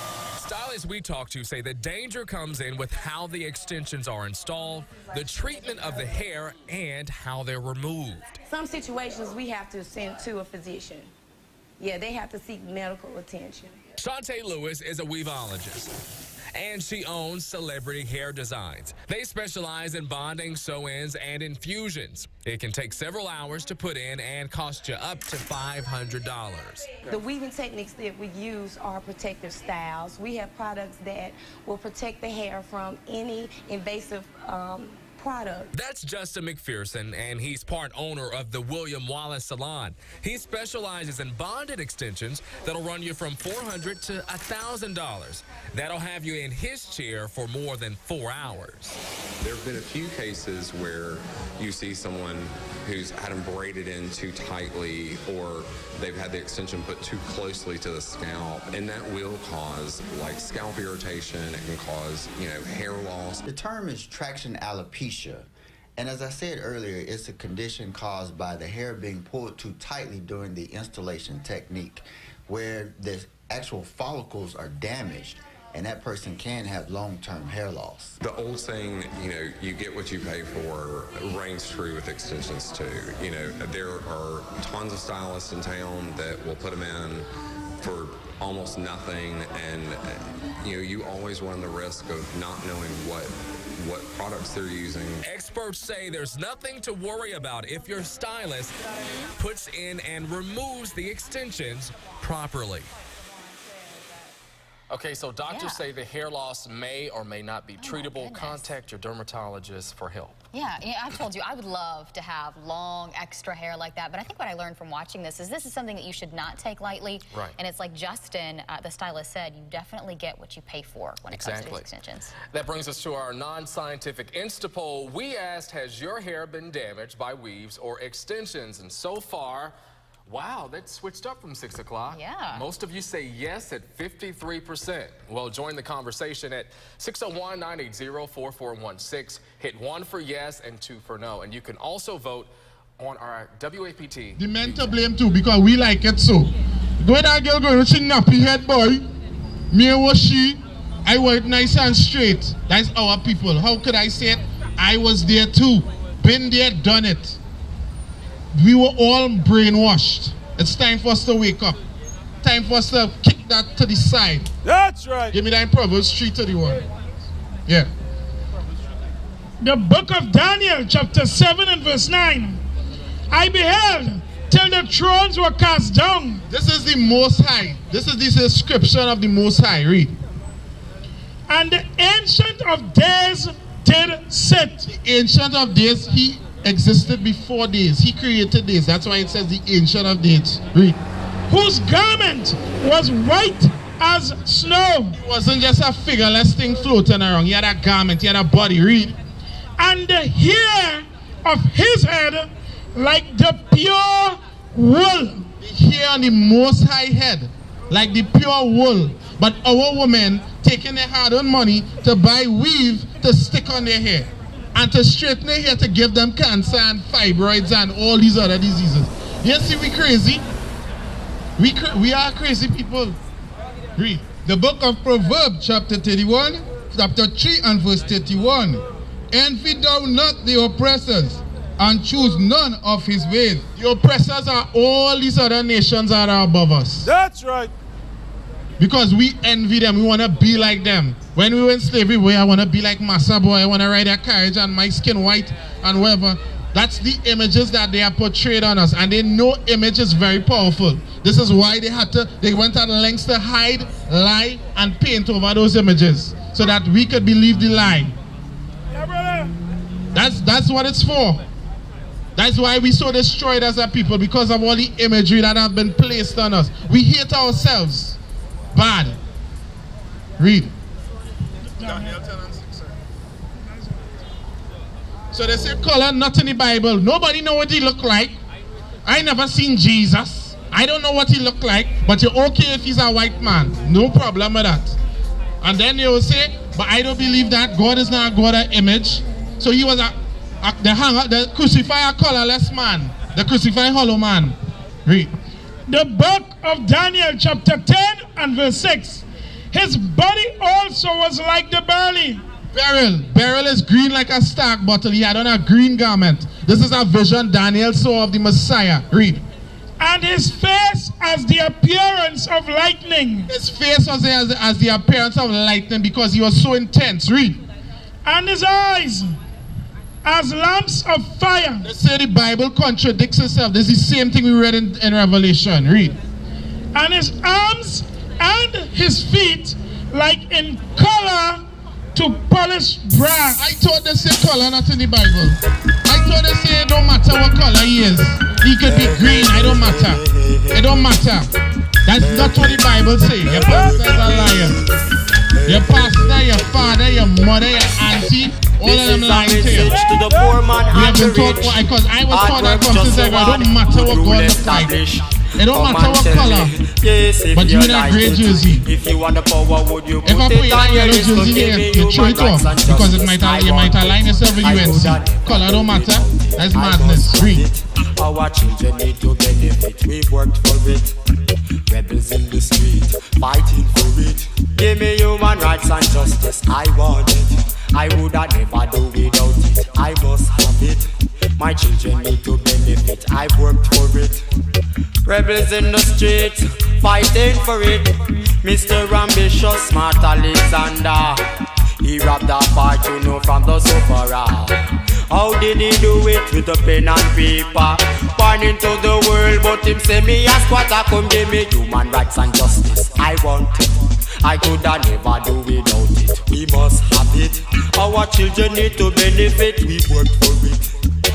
Stylists we talk to say the danger comes in with how the extensions are installed, the treatment of the hair, and how they're removed. Some situations we have to send to a physician yeah, they have to seek medical attention. Shantae Lewis is a weaveologist. And she owns Celebrity Hair Designs. They specialize in bonding, sew-ins, and infusions. It can take several hours to put in and cost you up to $500. The weaving techniques that we use are protective styles. We have products that will protect the hair from any invasive um, product. That's Justin McPherson, and he's part owner of the William Wallace Salon. He specializes in bonded extensions that'll run you from 400 to $1,000. That'll have you in his chair for more than four hours. There have been a few cases where you see someone who's had them braided in too tightly or they've had the extension put too closely to the scalp, and that will cause like scalp irritation. It can cause, you know, hair loss. The term is traction alopecia. And as I said earlier, it's a condition caused by the hair being pulled too tightly during the installation technique, where the actual follicles are damaged and that person can have long-term hair loss. The old saying, you know, you get what you pay for, rings true with extensions too. You know, there are tons of stylists in town that will put them in for almost nothing, and uh, you know, you always run the risk of not knowing what what products they're using. Experts say there's nothing to worry about if your stylist puts in and removes the extensions properly. Okay, so doctors Yeah. say the hair loss may or may not be oh treatable. Contact your dermatologist for help. Yeah, yeah, I told you I would love to have long extra hair like that, but I think what I learned from watching this is this is something that you should not take lightly. Right. And it's like Justin, uh, the stylist, said, you definitely get what you pay for when it comes to Exactly. these extensions. That brings us to our non-scientific Instapoll. We asked, has your hair been damaged by weaves or extensions? And so far, wow, that switched up from 6 o'clock. Yeah. Most of you say yes at 53%. Well, join the conversation at 601-980-4416. Hit one for yes and two for no. And you can also vote on our WAPT. The men to blame too because we like it so. The way that girl going with she nappy head boy, me and was she, I wear nice and straight. That's our people. How could I say it? I was there too. Been there, done it. We were all brainwashed. It's time for us to wake up. Time for us to kick that to the side. That's right. Give me that in Proverbs 3 31. Yeah. The book of Daniel, chapter 7 and verse 9. I beheld till the thrones were cast down. This is the Most High. This is the description of the Most High. Read. And the ancient of days did sit. The ancient of days, he existed before days. He created days. That's why it says the ancient of days. Read. Whose garment was white as snow. It wasn't just a figureless thing floating around. He had a garment, he had a body. Read. And the hair of his head like the pure wool. The hair on the most high head, like the pure wool. But our women taking their hard-earned money to buy weave to stick on their hair and to straighten their hair to give them cancer and fibroids and all these other diseases. You see, we crazy. We we are crazy people. Read. The book of Proverbs, chapter 31, chapter 3 and verse 31. Envy thou not the oppressors, and choose none of his ways. The oppressors are all these other nations that are above us. That's right. Because we envy them, we want to be like them. When we in slavery, boy, I want to be like Massa boy, I want to ride a carriage and my skin white and whatever. That's the images that they are portrayed on us, and they know image is very powerful. This is why they had to, they went at lengths to hide, lie, and paint over those images so that we could believe the lie. That's that's what it's for. That's why we so destroyed as a people because of all the imagery that have been placed on us. We hate ourselves. Bad. Read. So they say color not in the Bible. Nobody know what he look like. I never seen Jesus. I don't know what he look like, but you're okay if he's a white man. No problem with that. And then they will say, but I don't believe that God is not a God of image. So he was a, a the hanger, the crucify a colorless man, the crucify hollow man. Read. The book of Daniel, chapter 10 and verse 6. His body also was like the barley. Beryl. Beryl is green like a stark bottle. He had on a green garment. This is a vision Daniel saw of the Messiah. Read. And his face as the appearance of lightning. His face was as, as the appearance of lightning because he was so intense. Read. And his eyes as lamps of fire. Let's say the Bible contradicts itself. This is the same thing we read in, in Revelation. Read. And his arms and his feet like in color to polished brass. I thought they say color not in the Bible. I thought they say it don't matter what color he is. He could be green, I don't matter. It don't matter. That's not what the Bible say. Your pastor is a liar. Your pastor, your father, your mother, your auntie, all of them lying to you. to the poor man We have and been taught rich. why, because I was Hard taught that from just since I it don't matter what who God rule looks like. It don't matter what color. Yes, if But you like grey jersey. If you want the power, would you If I put put it on your list to jersey, give you, throw it off because it might, you might align yourself with UNC. Color don't matter. That's madness. must Read. have it. Our children need to benefit. We worked for it. Rebels in the street, fighting for it. Give me human rights and justice. I want it. I would have never do without it. I must have it. My children need to benefit. I've worked for it. Rebels in the streets, fighting for it. Mr. Ambitious, Smart Alexander. He robbed a part, you know, from the sufferer. How did he do it with a pen and paper? Born into the world, but him say me what I come give me human rights and justice. I want it. I coulda never do without it. We must have it. Our children need to benefit. We worked for it.